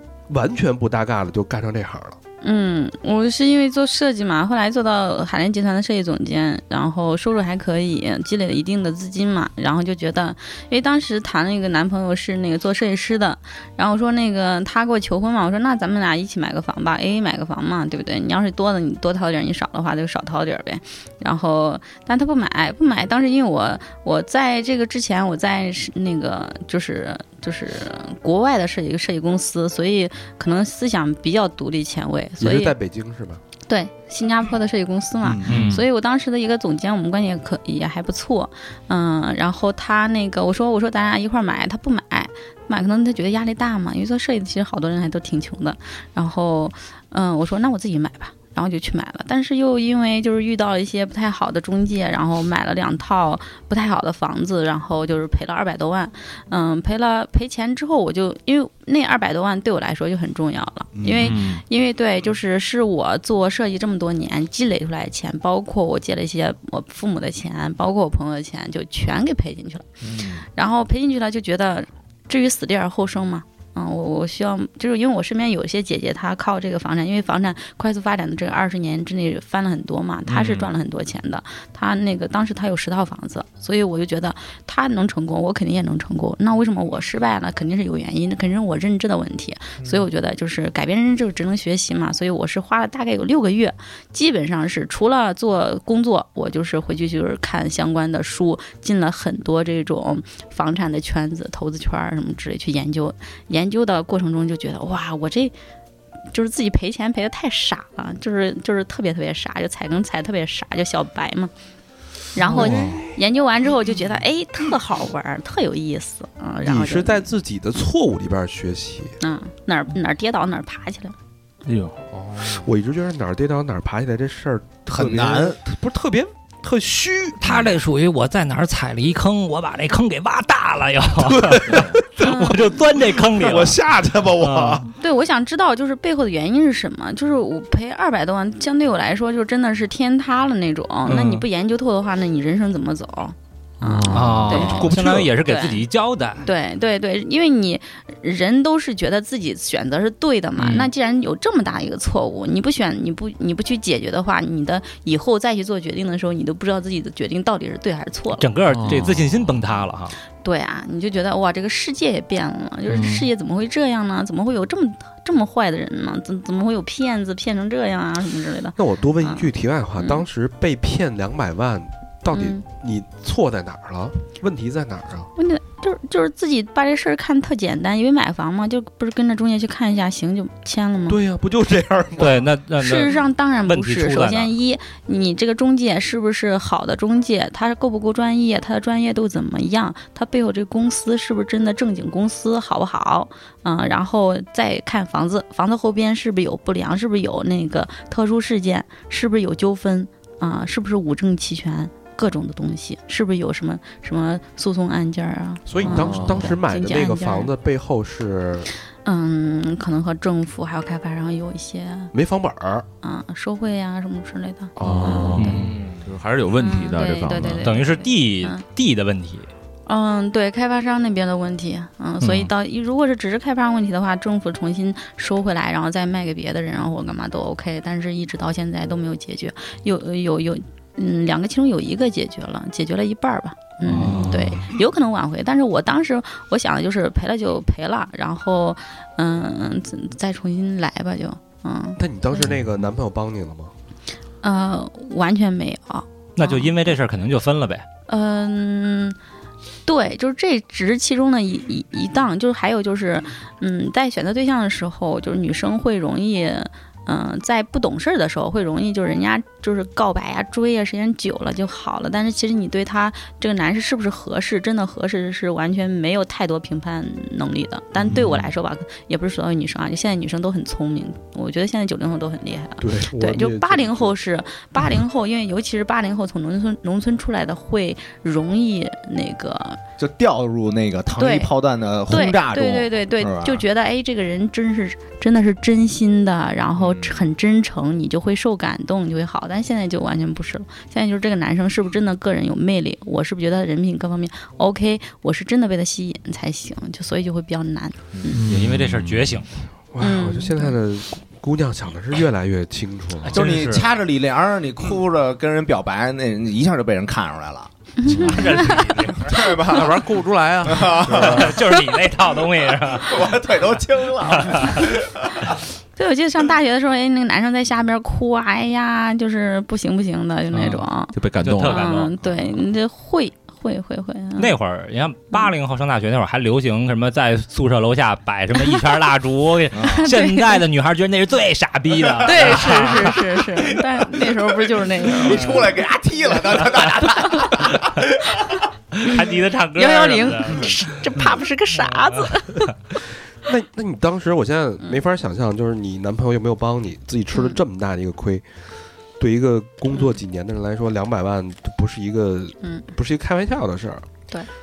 完全不搭嘎了，就干上这行了？嗯，我是因为做设计嘛，后来做到海澜集团的设计总监，然后收入还可以，积累了一定的资金嘛，然后就觉得，因为当时谈了一个男朋友是那个做设计师的，然后说那个他给我求婚嘛，我说那咱们俩一起买个房吧，A A 买个房嘛，对不对？你要是多的你多掏点儿，你少的话就少掏点儿呗。然后，但他不买，不买。当时因为我我在这个之前我在是那个就是就是国外的设计设计公司，所以可能思想比较独立前卫，也所是以在北京是吧？对新加坡的设计公司嘛。嗯所以我当时的一个总监，我们关系也可也还不错，嗯，然后他那个我说我说咱俩一块儿买，他不买，不买可能他觉得压力大嘛，因为做设计其实好多人还都挺穷的，然后嗯，我说那我自己买吧。然后就去买了，但是又因为就是遇到了一些不太好的中介，然后买了两套不太好的房子，然后就是赔了二百多万，嗯，赔了赔钱之后，我就因为那二百多万对我来说就很重要了，因为嗯因为对，就是是我做设计这么多年积累出来的钱，包括我借了一些我父母的钱，包括我朋友的钱，就全给赔进去了。然后赔进去了，就觉得至于死地而后生嘛，嗯、嗯，我我需要，就是因为我身边有一些姐姐，她靠这个房产，因为房产快速发展的这二十年之内翻了很多嘛，她是赚了很多钱的。她那个当时她有十套房子，所以我就觉得她能成功，我肯定也能成功。那为什么我失败了？肯定是有原因的，肯定是我认知的问题。所以我觉得就是改变认知就只能学习嘛。所以我是花了大概有六个月，基本上是除了做工作，我就是回去就是看相关的书，进了很多这种房产的圈子、投资圈儿什么之类去研究。研究的过程中就觉得哇，我这就是自己赔钱赔的太傻了，就是就是特别特别傻，就踩坑踩得特别傻，就小白嘛。然后哦研究完之后就觉得哎，特好玩儿，特有意思啊。然后你就是在自己的错误里边学习。嗯哪儿哪儿跌倒哪儿爬起来，哎呦，我一直觉得哪儿跌倒哪儿爬起来这事儿特很别难，不是特别特虚。他这属于我在哪儿踩了一坑，我把这坑给挖大了又， 我就钻这坑里了。下去吧，啊对，我想知道就是背后的原因是什么。就是我赔二百多万，相对我来说就真的是天塌了那种。嗯那你不研究透的话，那你人生怎么走？啊对过不去了相当于也是给自己一交代。对对对，因为你人都是觉得自己选择是对的嘛。嗯那既然有这么大一个错误，你不选，你不你不去解决的话，你的以后再去做决定的时候，你都不知道自己的决定到底是对还是错了。整个这自信心崩塌了哈，对啊，你就觉得哇，这个世界也变了，就是嗯世界怎么会这样呢？怎么会有这么这么坏的人呢？怎怎么会有骗子骗成这样啊什么之类的？那我多问一句题外话，嗯当时被骗两百万，到底嗯你错在哪儿了？问题在哪儿啊？问题就是就是自己把这事儿看特简单，因为买房嘛，就不是跟着中介去看一下，行就签了吗？对呀，不就这样吗？对，那那事实呃那上当然问不题是。出首在哪儿先一，你这个中介是不是好的中介？他够不够专业？他的专业度怎么样？他背后这个公司是不是真的正经公司？好不好？嗯，然后再看房子，房子后边是不是有不良？是不是有那个特殊事件？是不是有纠纷？啊、是不是五证齐全？各种的东西，是不是有什么什么诉讼案件儿啊？所以你嗯当时当时买的那个经济案件房子背后是嗯，可能和政府还有开发商有一些没房本儿嗯收贿呀、什么之类的。哦嗯，就是还是有问题的嗯这对房对对子对，等于是地嗯地的问题，嗯，对，开发商那边的问题，嗯，所以嗯到如果是只是开发商问题的话，政府重新收回来，然后再卖给别的人，然后我干嘛都 OK，但是一直到现在都没有解决，有有有，嗯，两个其中有一个解决了，解决了一半儿吧，嗯，对，有可能挽回，但是我当时我想的就是赔了就赔了，然后嗯，再再重新来吧就，嗯那你当时那个男朋友帮你了吗？呃，完全没有，那哦就因为这事儿肯定就分了呗。嗯，对，就是这只是其中的一一一档，就是还有就是，嗯，在选择对象的时候，就是女生会容易，嗯、在不懂事儿的时候会容易，就是人家就是告白啊、追啊，时间久了就好了。但是其实你对他这个男士是不是合适，真的合适是完全没有太多评判能力的。但对我来说吧，也不是所有女生啊，就现在女生都很聪明，我觉得现在九零后都很厉害了。对对，就八零后是八零后，因为尤其是八零后从农村农村出来的，会容易那个，就掉入那个糖衣对炮弹的对轰炸中。对对对是吧对，就觉得哎，这个人真是真的是真心的，然后嗯很真诚，你就会受感动，你就会好。但现在就完全不是了，现在就是这个男生是不是真的个人有魅力，我是不是觉得人品各方面 OK，我是真的被他吸引才行，就所以就会比较难。也因为这事儿觉 醒，哇，我觉嗯得现在的姑娘想的是越来越清楚了哎。就是真你是掐着李莲儿，你哭着跟人表白，那你一下就被人看出来了， 对吧？要不然顾不出来啊。 就是你那套东西是吧？我腿都青了。 对，我记得上大学的时候，哎，那个男生在下边哭啊，哎呀，就是不行不行的，就那嗯种。就被感动就特了，感动嗯，对你这会会会会，嗯那会儿，你看八零后上大学那会儿还流行什么在宿舍楼下摆什么一圈蜡 烛，现在的女孩觉得那是最傻逼的。嗯对是是是是，但那时候不就是那个一出来给他踢了，当当当 还记得唱歌幺幺零什么的，这怕不是个嗯傻子。那那你当时，我现在嗯没法想象，就是你男朋友有没有帮你，自己吃了这么大的一个亏。对一个工作几年的人来说，两百万这不是一个，嗯，不是一个开玩笑的事儿。对，